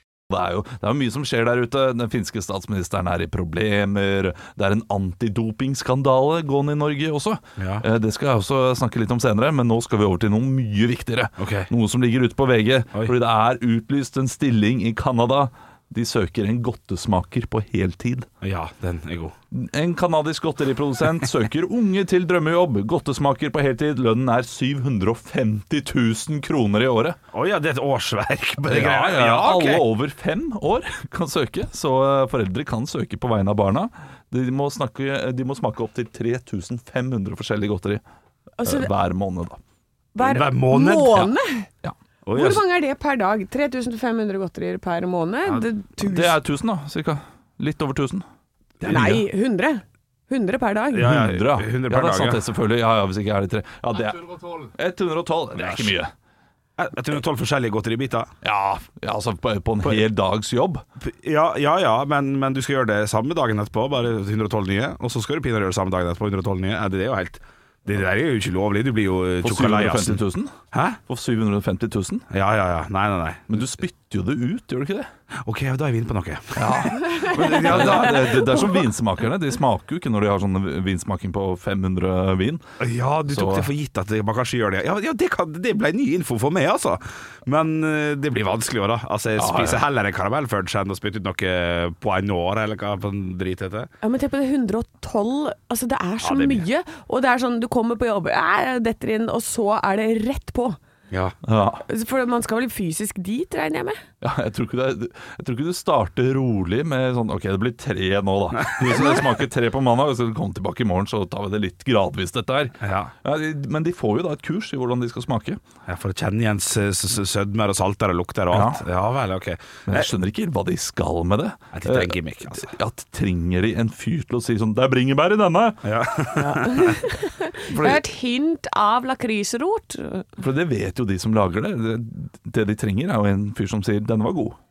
Det er, jo, det er jo mye som skjer der ute. Den finske statsministeren er i problemer. Det er en antidopingskandale gående i Norge også. Ja. Eh, Det skal jeg også snakke litt om senere, men nå skal vi over til noe mye viktigere. Ok. Noe som ligger ute på VG. Oi. Fordi det er utlyst en stilling i Canada. De søker en godtesmaker på heltid. ja, den er god. En kanadisk godteriprodusent søker unge til drømmejobb. Godtesmaker på heltid. Lønnen er 750 000 kroner i året. Å ja, det er et årsverk på det Ja, greia. ja, Ja, ok. Alle over fem år kan søke, så eh, foreldre kan søke på vegne av barna. De må, snakke, de må smake opptil 3500 forskjellige godteri Altså, eh, hver måned. da. hver måned? Ja. Å, Hvor jøss. mange er det per dag? 3500 godterier per måned? Det- Det er 1000, da, cirka. Litt over 1000. Nei, 100. 100 per dag. Ja, ja, 100, ja. 100 per ja, det er dag, sant ja. det, selvfølgelig. Ja, ja, hvis ikke er det tre. Ja, det er 112. Det er ikke mye. Jeg tror det er tolv forskjellige godteribiter. Ja, ja altså på, på en hel dags jobb. Ja, ja, ja men, men du skal gjøre det samme dagen etterpå, bare 112 nye. Og så skal du pinadø gjøre det samme dagen etterpå, 112 nye. Ja, det er jo helt Det der er jo ikke lovlig. Du blir jo For 750 tjokkalajasen. 000. Hæ? For 750 000. Ja, ja, ja. Nei, nei, nei. Men du spytter jo det ut, gjør du ikke det? OK, da er vi inne på noe. Men, ja, da, det, det, det er som vinsmakerne. De smaker jo ikke når de har sånn vinsmaking på 500 vin. Ja, du tok Så- det for gitt at man kanskje gjør det. Ja, ja det, kan, det ble ny info for meg, altså. Men eh, det blir vanskelig også, da. Altså, jeg Ja, ja. spiser heller en karamellfudge enn å spytte ut noe poinår, eller hva for en drit heter. Ja, men tenk på det 112. Altså, det er så Ja, det er mye. Og det er sånn, du kommer på jobb, æ, detter inn, og så er det rett på. Ja. Ja, For man skal vel fysisk dit, regner jeg med? ja jeg, tror ikke det, jeg tror ikke du starter rolig med sånn OK, det blir tre nå, da. Hvis det smaker tre på mandag, og så kommer tilbake i morgen, så tar vi det litt gradvis, dette her. Ja. de- men de får jo da et kurs i hvordan de skal smake. ja, for å kjenne igjen s- s- s- sødmer og salter og lukter og alt. Ja, vel, ok. Eh, Men jeg skjønner ikke hva de skal med det. Nei, de trenger gimmick, altså. Ja, trenger de en fyr til å si sånn 'Det er bringebær i denne!' Ja. Det er et hint av lakrisrot. For det vet jo de som lager det. Det, det de trenger, er jo en fyr som sier 'denne var god'.